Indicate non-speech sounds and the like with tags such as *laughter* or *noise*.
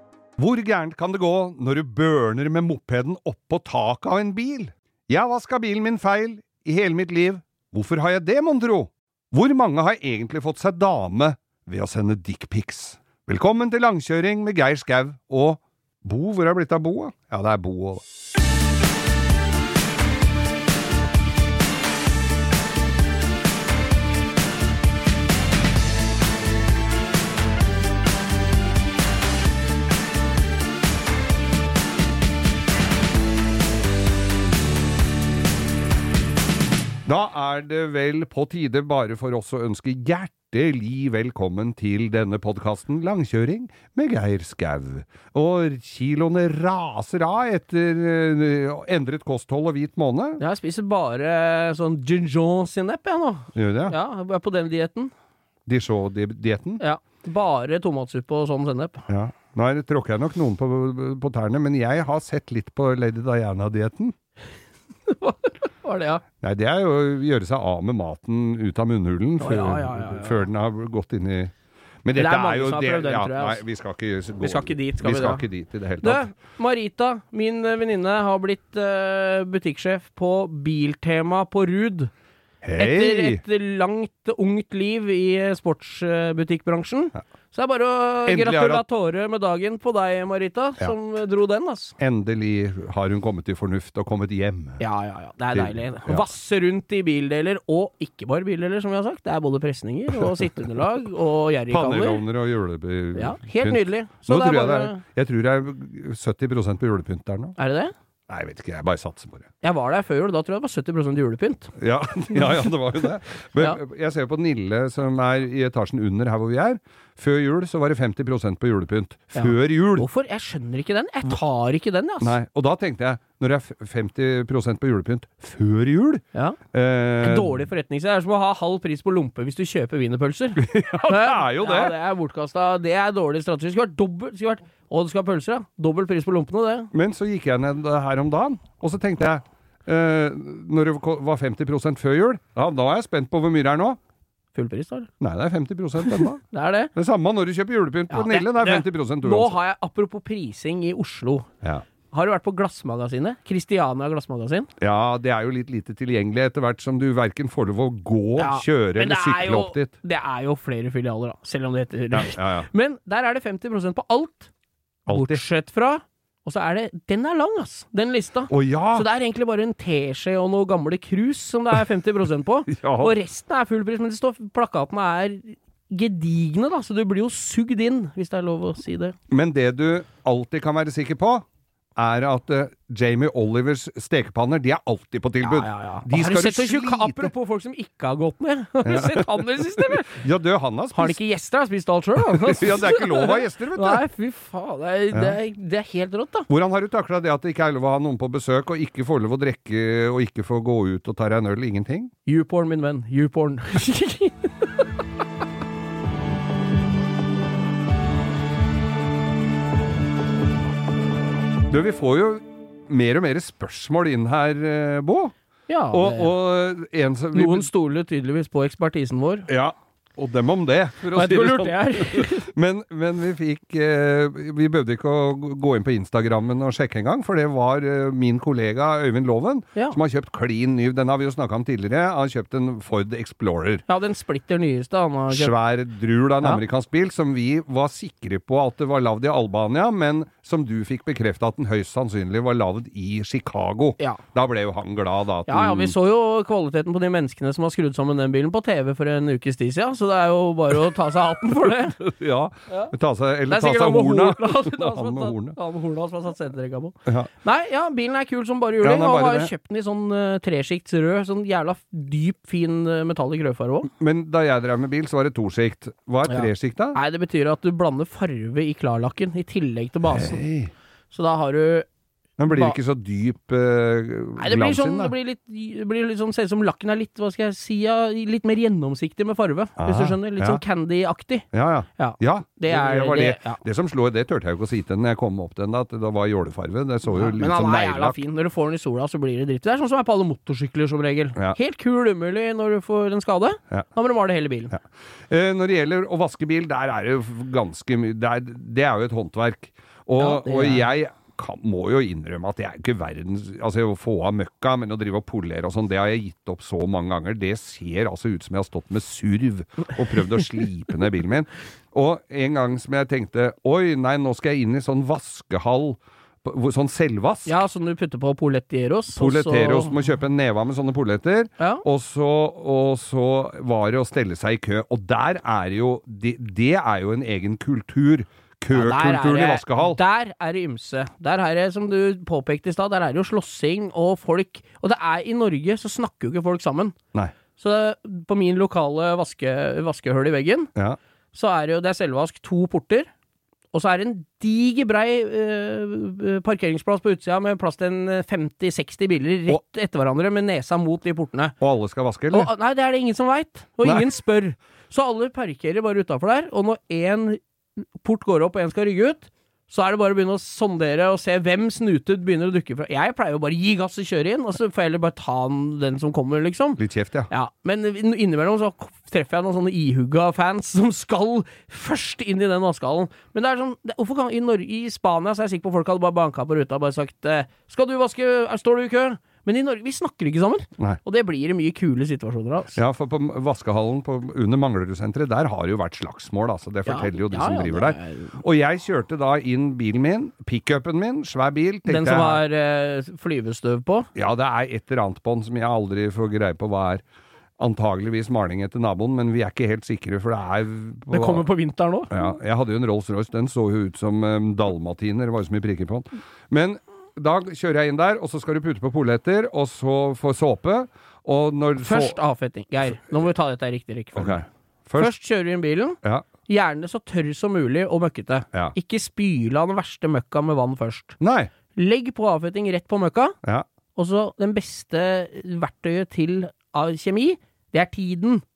Hvor gærent kan det gå når du børner med mopeden oppå taket av en bil? Jeg har vaska bilen min feil i hele mitt liv. Hvorfor har jeg det, mon tro? Hvor mange har egentlig fått seg dame ved å sende dickpics? Velkommen til langkjøring med Geir Skau og Bo, hvor er det blitt av Bo? da? Ja, det er Bo òg. Da er det vel på tide bare for oss å ønske hjertelig velkommen til denne podkasten Langkjøring med Geir Skau. Og kiloene raser av etter eh, endret kosthold og hvit måned. Jeg spiser bare sånn Dijon-sennep, jeg *laughs* nå. Gjør det? Ja, jeg er på den dietten. Dijon-dietten. Ja. Bare tomatsuppe og sånn sennep. Ja. Nå er det- tråkker jeg nok noen på, på tærne, men jeg har sett litt på Lady Diana-dietten. Var det, ja. Nei, det er jo å gjøre seg av med maten ut av munnhulen Å, før, ja, ja, ja, ja. før den har gått inn i Men Det er dette er, mange jo som har det prøvd den, ja, tror jeg, Nei, altså. vi skal ikke s- gå Vi skal ikke dit, skal vi skal da? ikke dit i det hele Du, tatt. Marita, min eh, venninne, har blitt eh, butikksjef på Biltema på Rud. Etter Hei! et langt, ungt liv i eh, sportsbutikkbransjen. Så det er bare å Endelig har hun- gratulere med dagen på deg, Marita, Ja. som dro den, altså. Endelig har hun kommet til fornuft og kommet hjem. Ja, ja, ja. Det er Til- deilig. ja. Vasse rundt i bildeler, og ikke bare bildeler, som vi har sagt. Det er både presninger og sitteunderlag og gjerrigkanner. Pannelovner og julepynt. Ja, helt nydelig. Så Nå tror det jeg, er det bare er, jeg tror det er 70 på julepynt der nå. Er det det? Nei, jeg vet ikke, jeg bare satser på det. Jeg var der før jul, da tror jeg det var 70 julepynt. Ja, *laughs* ja, ja, det var jo det. Men Ja. jeg ser på Nille, som er i etasjen under her hvor vi er. Før jul så var det 50 på julepynt. Ja. Før jul! Hvorfor? Jeg skjønner ikke den. Jeg tar ikke den, altså. Nei, og da tenkte jeg, når det er f- 50 på julepynt før jul Ja. eh, Dårlig forretningsidé. Det er som å ha halv pris på lompe hvis du kjøper *laughs* wienerpølser. ja, det er jo Ja, det. det er bortkasta. Det er dårlig strategi. Det Skulle vært dobbelt skulle vært, Å, du skal ha pølser, ja. Dobbel pris på lompene, det. Men så gikk jeg ned her om dagen, og så tenkte jeg eh, Når det ko- var 50 før jul, ja, da er jeg spent på hvor mye det er nå. Full pris, da. eller? Nei, det er 50 ennå. Det er det. Det samme når du kjøper julepynt på Ja, Nille, det er 50 det- Nå uansett. har jeg, apropos prising i Oslo, Ja. har du vært på Glassmagasinet? Christiania Glassmagasin? ja, det er jo litt lite tilgjengelig etter hvert som du verken får lov å gå, Ja, kjøre men eller det er sykle jo- opp dit. Det er jo flere filialer, da. Selv om det heter Ja, ja, ja. Men der er det 50 på alt. Alltid. Bortsett fra Og så er det Den er lang, ass! Den lista. Å ja! Så det er egentlig bare en teskje og noen gamle krus som det er 50 på. *laughs* Ja. Og resten er full pris, men det står plakatene er gedigne, da, så du blir jo sugd inn, hvis det er lov å si det. Men det du alltid kan være sikker på, er at eh, Jamie Olivers stekepanner, de er alltid på tilbud. De har du skal sett så tjukk Apropos folk som ikke har gått ned. Har du sett han i det siste, eller? Ja, du, han har *laughs* Har han spist. ikke gjester? Har han spist alt *laughs* sjøl, da? *laughs* Ja, det er ikke lov å ha gjester, vet du. Nei, fy faen. Det er, det er, det er helt rått, da. Hvordan har du takla det at det ikke er lov å ha noen på besøk, og ikke får lov å drikke, og ikke får gå ut og ta deg en øl? Ingenting? Youporn, min venn. Youporn. Du, vi får jo mer og mer spørsmål inn her, eh, Bo. *laughs* ja, Og, det, og en som vi- noen stoler tydeligvis på ekspertisen vår. Ja. Og dem om det, for å si Vet du det hvor lurt det sånn. er? Men, men vi fikk eh, Vi behøvde ikke å gå inn på Instagrammen og sjekke engang, for det var eh, min kollega Øyvind Loven Ja. som har kjøpt klin ny. Den har vi jo snakka om tidligere. Han har kjøpt en Ford Explorer. *laughs* Ja, den splitter nyeste han har kjøpt. svær drul av en Ja. amerikansk bil som vi var sikre på at det var lagd i Albania, men som du fikk bekrefta at den høyst sannsynlig var lagd i Chicago. Ja. Da ble jo han glad, da. At Ja, ja, vi den- så jo kvaliteten på de menneskene som har skrudd sammen den bilen på TV for en ukes tid siden, så det er jo bare å ta seg hatten for *laughs* det. *laughs* ja. Ta seg, Det eller er ta seg sikkert han med horna. *laughs* horna. Det er Han med horna. Han med horna som har satt sendetrekka på. Ja. Nei, ja, bilen er kul som bare Ja, juling. den er og bare har det. kjøpt den i sånn uh, tresikts rød, sånn jævla f- dyp, fin uh, metallic *laughs* rødfarge òg. Men da jeg drev med bil, så var det tosjikt. Hva er Ja. tresjikt, da? Nei, det altså. betyr at du blander farve i klarlakken i tillegg til basen. Hei. Så da har du Men blir det Ba- ikke så dyp eh, Nei, det blir glans sånn, inn, da? det blir litt, det blir litt sånn, ser ut som lakken er litt, hva skal jeg si, ja, litt mer gjennomsiktig med farve, hvis du Ah, skjønner. Litt ja. sånn candy-aktig. Ja, ja. Ja. ja Det er- var det, det- det, ja. som slår, det turte jeg jo ikke å si til den når jeg kom opp til den, at det var jålefarve. Det så jo Ja, litt men han sånn er jævla neglelakk fin. Når du får den i sola, så blir det dritt. Det er sånn som er på alle motorsykler, som regel. Ja. Helt kul umulig når du får en skade. Ja. Da må du male hele bilen. Eh, når det gjelder å vaske bil, der er det jo f- ganske mye det, er- det er jo et håndverk. Og, Ja, det og er- jeg kan, må jo innrømme at jeg er ikke verdens Altså, å få av møkka, men å drive og polere og sånn, det har jeg gitt opp så mange ganger. Det ser altså ut som jeg har stått med surv og prøvd å slipe ned bilen min. Og en gang som jeg tenkte Oi, nei, nå skal jeg inn i sånn vaskehall. på- hvor- Sånn selvvask. Ja, som du putter på Poletieros. og så- Poleteros må kjøpe en neve av med sånne poleter. Ja. Og, så, og så var det å stelle seg i kø. Og der er jo Det, det er jo en egen kultur. Ja, der er Køkulturen det- i vaskehall. Der er det ymse. Der er det, som du påpekte i stad, der er det jo slåssing og folk Og det er i Norge så snakker jo ikke folk sammen. Nei. Så det- på min lokale vaske, vaskehull i veggen, Ja. så er det jo det er selvvask to porter. Og så er det en diger brei eh, parkeringsplass på utsida med plass til en 50-60 biler rett etter hverandre med nesa mot de portene. Og alle skal vaske, eller? Og, nei, det er det ingen som veit, og Nei. ingen spør. Så alle parkerer bare utafor der, og når én port går opp og én skal rygge ut, så er det bare å begynne å sondere og se hvem snutet begynner å dukke fra. Jeg pleier jo bare å gi gass og kjøre inn, og så får jeg heller bare ta den- den som kommer, liksom. Litt kjeft, ja. Ja, Men innimellom så treffer jeg noen sånne ihugga fans som skal først inn i den vaskehallen. Men det er sånn, det, hvorfor kan i, Nor i Spania så er jeg sikker på folk hadde bare banka på ruta og bare sagt eh, 'Skal du vaske? Er- Står du i kø?' Men i Norge, vi snakker ikke sammen. Nei. Og det blir det mye kule situasjoner av. altså. Ja, for på vaskehallen på, under Manglerudsenteret, der har det jo vært slagsmål, altså. Det Ja, forteller jo de ja, som ja, driver det der. Og jeg kjørte da inn bilen min, pickupen min, svær bil. tenkte Den som jeg, har eh, flyvestøv på? Ja, det er et eller annet på den som jeg aldri får greie på hva er. Antageligvis maling etter naboen, men vi er ikke helt sikre, for det er på- Det kommer på vinteren òg. Ja, jeg hadde jo en Rolls-Royce, den så jo ut som um, dalmatiner, det var jo så mye prikker på den. Men da kjører jeg inn der, og så skal du pute på poletter, og så få såpe, og når så- Først avfetting. Geir, nå må vi ta dette i riktig Ok. rekkefølge. Først, Først kjører du inn bilen. Ja. Gjerne så tørr som mulig og møkkete. Ja. Ikke spyle av den verste møkka med vann først. Nei. Legg på avfetting rett på møkka, Ja. og så den beste verktøyet til av kjemi, det er tiden.